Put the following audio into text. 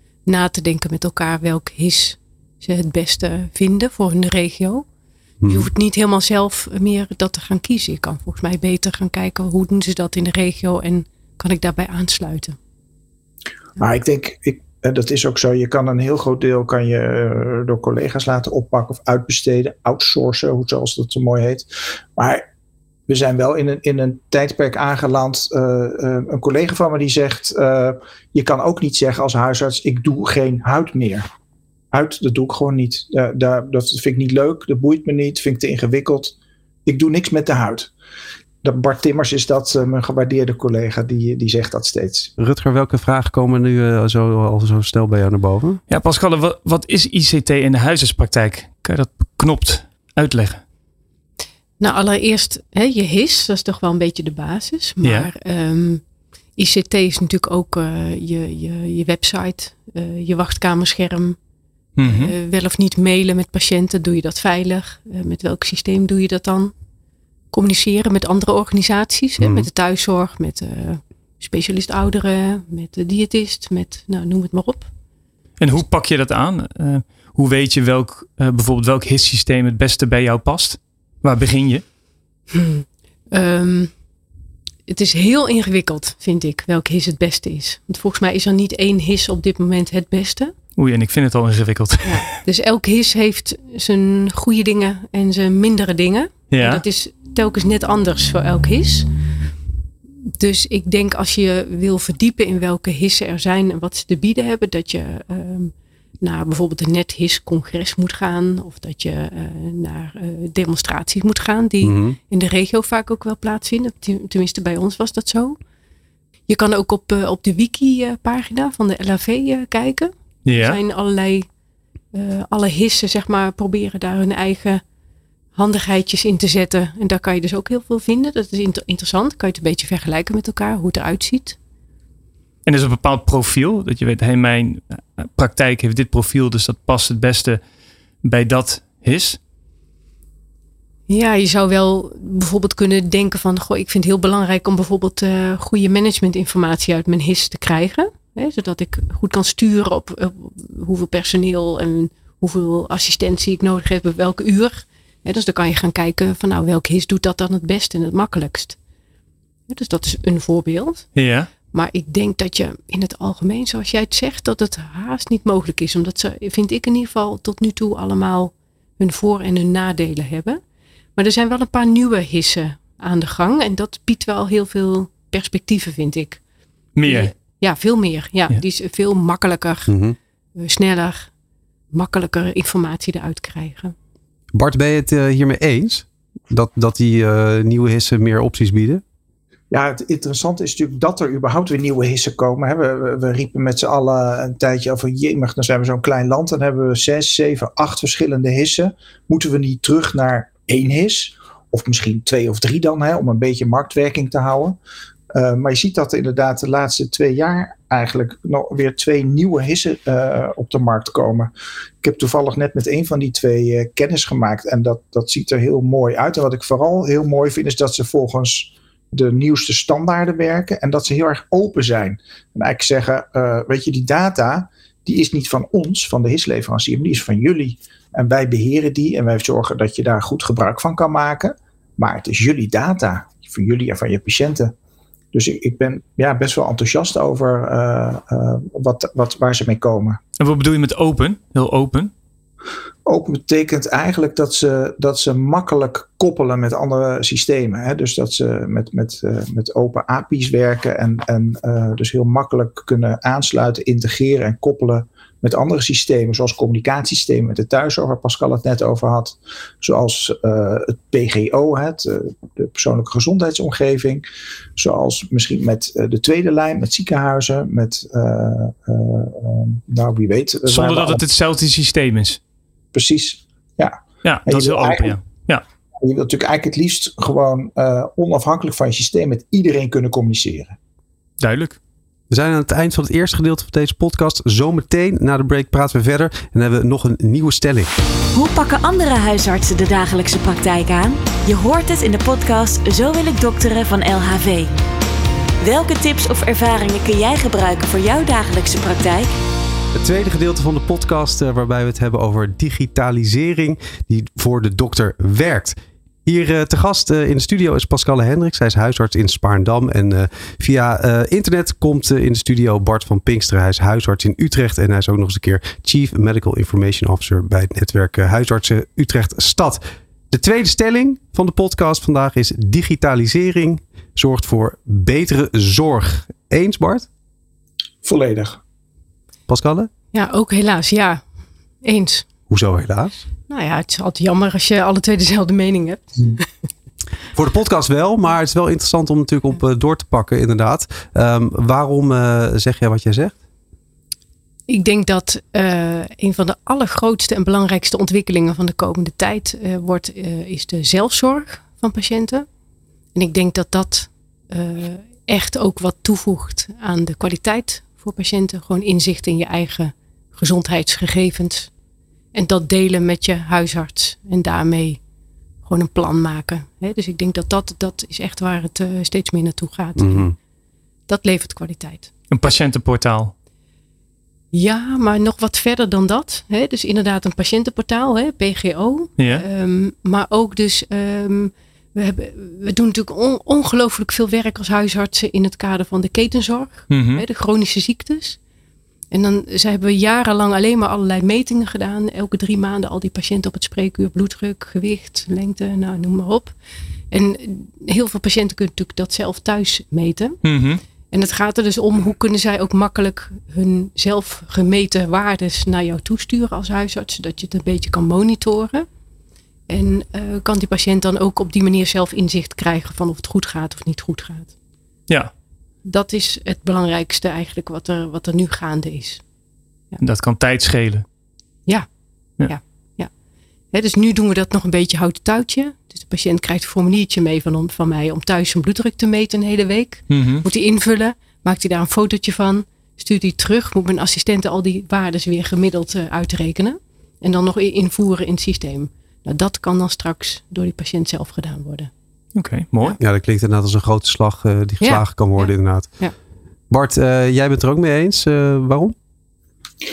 na te denken met elkaar welk HIS ze het beste vinden voor hun regio. Je hoeft niet helemaal zelf meer dat te gaan kiezen. Je kan volgens mij beter gaan kijken hoe doen ze dat in de regio en kan ik daarbij aansluiten. Maar ik denk, ik, dat is ook zo. Je kan een heel groot deel kan je uh, door collega's laten oppakken of uitbesteden, outsourcen, zoals dat zo mooi heet. Maar we zijn wel in een, in een tijdperk aangeland. Uh, uh, een collega van me die zegt: uh, Je kan ook niet zeggen als huisarts: Ik doe geen huid meer. Huid, dat doe ik gewoon niet. daar, dat vind ik niet leuk, dat boeit me niet, vind ik te ingewikkeld. Ik doe niks met de huid. Dat Bart Timmers is dat mijn gewaardeerde collega, die, die zegt dat steeds. Rutger, welke vragen komen nu zo, al zo snel bij jou naar boven? Ja, Pascal, wat, wat is ICT in de huisartspraktijk? Kan je dat beknopt uitleggen? Nou, allereerst hè, je HIS, dat is toch wel een beetje de basis. Maar ja. um, ICT is natuurlijk ook uh, je, je, je website, uh, je wachtkamerscherm. Mm -hmm. uh, wel of niet mailen met patiënten, doe je dat veilig? met welk systeem doe je dat dan? Communiceren met andere organisaties, mm hè, met de thuiszorg, met de specialist ouderen, met de diëtist, met nou, noem het maar op. En hoe pak je dat aan? hoe weet je welk, bijvoorbeeld welk HIS-systeem het beste bij jou past? Waar begin je? Hmm. Um, het is heel ingewikkeld, vind ik, welk his het beste is. Want volgens mij is er niet één his op dit moment het beste. Oei, en ik vind het al ingewikkeld. Ja, dus elk his heeft zijn goede dingen en zijn mindere dingen. Ja. En dat is telkens net anders voor elk his. Dus ik denk als je wil verdiepen in welke hissen er zijn en wat ze te bieden hebben, dat je um, naar bijvoorbeeld een net HIS congres moet gaan. Of dat je uh, naar uh, demonstraties moet gaan. Die Mhm. in de regio vaak ook wel plaatsvinden. Ten- Tenminste bij ons was dat zo. Je kan ook op, eh, op de wiki pagina van de LAV eh, kijken. Er Ja. zijn allerlei, eh, alle hissen zeg maar, proberen daar hun eigen handigheidjes in te zetten. En daar kan je dus ook heel veel vinden. Dat is inter- interessant. Kan je het een beetje vergelijken met elkaar, hoe het eruit ziet. En er is een bepaald profiel. Dat je weet, hey, mijn eh, praktijk heeft dit profiel. Dus dat past het beste bij dat HIS. Ja, je zou wel bijvoorbeeld kunnen denken van, goh, ik vind het heel belangrijk om bijvoorbeeld eh, goede managementinformatie uit mijn HIS te krijgen. Hè, zodat ik goed kan sturen op, op hoeveel personeel en hoeveel assistentie ik nodig heb op welke uur. Hè, dus dan kan je gaan kijken van, nou, welk HIS doet dat dan het best en het makkelijkst. Dus dat is een voorbeeld. Ja. Maar ik denk dat je in het algemeen, zoals jij het zegt, dat het haast niet mogelijk is. Omdat ze, vind ik in ieder geval, tot nu toe allemaal hun voor- en hun nadelen hebben. Maar er zijn wel een paar nieuwe hissen aan de gang. En dat biedt wel heel veel perspectieven, vind ik. Meer. Ja, veel meer. Ja, Ja. die is veel makkelijker, Mhm. eh, sneller, makkelijker informatie eruit krijgen. Bart, ben je het eh, hiermee eens? Dat, dat die eh, nieuwe hissen meer opties bieden? Ja, het interessante is natuurlijk dat er überhaupt weer nieuwe hissen komen. Hè. We, we, we riepen met z'n allen een tijdje over, jemig, dan zijn we zo'n klein land. Dan hebben we zes, zeven, acht verschillende hissen. Moeten we niet terug naar één his? Of misschien twee of drie dan, hè, om een beetje marktwerking te houden. Uh, maar je ziet dat er inderdaad de laatste twee jaar eigenlijk nog weer twee nieuwe hissen uh, op de markt komen. Ik heb toevallig net met een van die twee uh, kennis gemaakt. En dat, dat ziet er heel mooi uit. En wat ik vooral heel mooi vind, is dat ze volgens de nieuwste standaarden werken en dat ze heel erg open zijn. En eigenlijk zeggen, weet je, die data, die is niet van ons, van de hisleverancier, maar die is van jullie. En wij beheren die en wij zorgen dat je daar goed gebruik van kan maken. Maar het is jullie data, van jullie en van je patiënten. Dus ik, ik ben ja, best wel enthousiast over uh, uh, wat, wat, waar ze mee komen. En wat bedoel je met open? Heel open? Open betekent eigenlijk dat ze, dat ze makkelijk koppelen met andere systemen. Hè? Dus dat ze met, met, uh, met open API's werken en, en uh, dus heel makkelijk kunnen aansluiten, integreren en koppelen met andere systemen, zoals communicatiesystemen met de thuiszorg, waar Pascal het net over had, zoals uh, het PGO, het, de persoonlijke gezondheidsomgeving, zoals misschien met de tweede lijn, met ziekenhuizen, met, nou wie weet. Zonder dat het hetzelfde systeem is. Precies, ja. Ja, dat is heel open, ja. ja. Je wil natuurlijk eigenlijk het liefst gewoon onafhankelijk van je systeem met iedereen kunnen communiceren. Duidelijk. We zijn aan het eind van het eerste gedeelte van deze podcast. Zometeen na de break praten we verder en dan hebben we nog een nieuwe stelling. Hoe pakken andere huisartsen de dagelijkse praktijk aan? Je hoort het in de podcast Zo wil ik dokteren van LHV. Welke tips of ervaringen kun jij gebruiken voor jouw dagelijkse praktijk? Het tweede gedeelte van de podcast uh, waarbij we het hebben over digitalisering die voor de dokter werkt. Hier uh, te gast uh, in de studio is Pascale Hendricks. Hij is huisarts in Spaarndam. En uh, via internet komt in de studio Bart van Pinksteren. Hij is huisarts in Utrecht. En hij is ook nog eens een keer Chief Medical Information Officer bij het netwerk Huisartsen Utrecht Stad. De tweede stelling van de podcast vandaag is digitalisering zorgt voor betere zorg. Eens Bart? Volledig. Pascale? Ja, ook helaas ja. Eens. Hoezo helaas? Nou ja, het is altijd jammer als je alle twee dezelfde mening hebt. Hmm. Voor de podcast wel, maar het is wel interessant om natuurlijk op uh, door te pakken, inderdaad. Um, waarom uh, zeg jij wat jij zegt? Ik denk dat uh, een van de allergrootste en belangrijkste ontwikkelingen van de komende tijd wordt, is de zelfzorg van patiënten. En ik denk dat dat echt ook wat toevoegt aan de kwaliteit voor patiënten. Gewoon inzicht in je eigen gezondheidsgegevens. En dat delen met je huisarts. En daarmee gewoon een plan maken. He, dus ik denk dat dat, dat is echt waar het uh, steeds meer naartoe gaat. Mhm. Dat levert kwaliteit. Een patiëntenportaal. Ja, maar nog wat verder dan dat. He, dus inderdaad een patiëntenportaal, he, PGO. Ja. Um, maar ook dus... Um, we, hebben, we doen natuurlijk on, ongelooflijk veel werk als huisartsen in het kader van de ketenzorg. He, de chronische ziektes. En dan ze hebben we jarenlang alleen maar allerlei metingen gedaan. Elke drie maanden al die patiënten op het spreekuur. Bloeddruk, gewicht, lengte, nou noem maar op. En heel veel patiënten kunnen natuurlijk dat zelf thuis meten. Mm-hmm. En het gaat er dus om hoe kunnen zij ook makkelijk hun zelf gemeten waardes naar jou toesturen als huisarts, zodat je het een beetje kan monitoren. En uh, kan die patiënt dan ook op die manier zelf inzicht krijgen van of het goed gaat of niet goed gaat. Ja. Dat is het belangrijkste eigenlijk wat er, wat er nu gaande is. Ja. Dat kan tijd schelen. Ja, ja. ja, ja. dus nu doen we dat nog een beetje houten touwtje. Dus de patiënt krijgt een formuliertje mee van, van mij om thuis zijn bloeddruk te meten een hele week. Mhm. Moet hij invullen, maakt hij daar een fotootje van, stuurt hij terug. Moet mijn assistent al die waarden weer gemiddeld uh, uitrekenen. En dan nog invoeren in het systeem. Nou, dat kan dan straks door die patiënt zelf gedaan worden. Oké, mooi. Ja, dat klinkt inderdaad als een grote slag uh, die geslagen Ja. kan worden Ja. inderdaad. Ja. Bart, eh, jij bent er ook mee eens. Eh, waarom?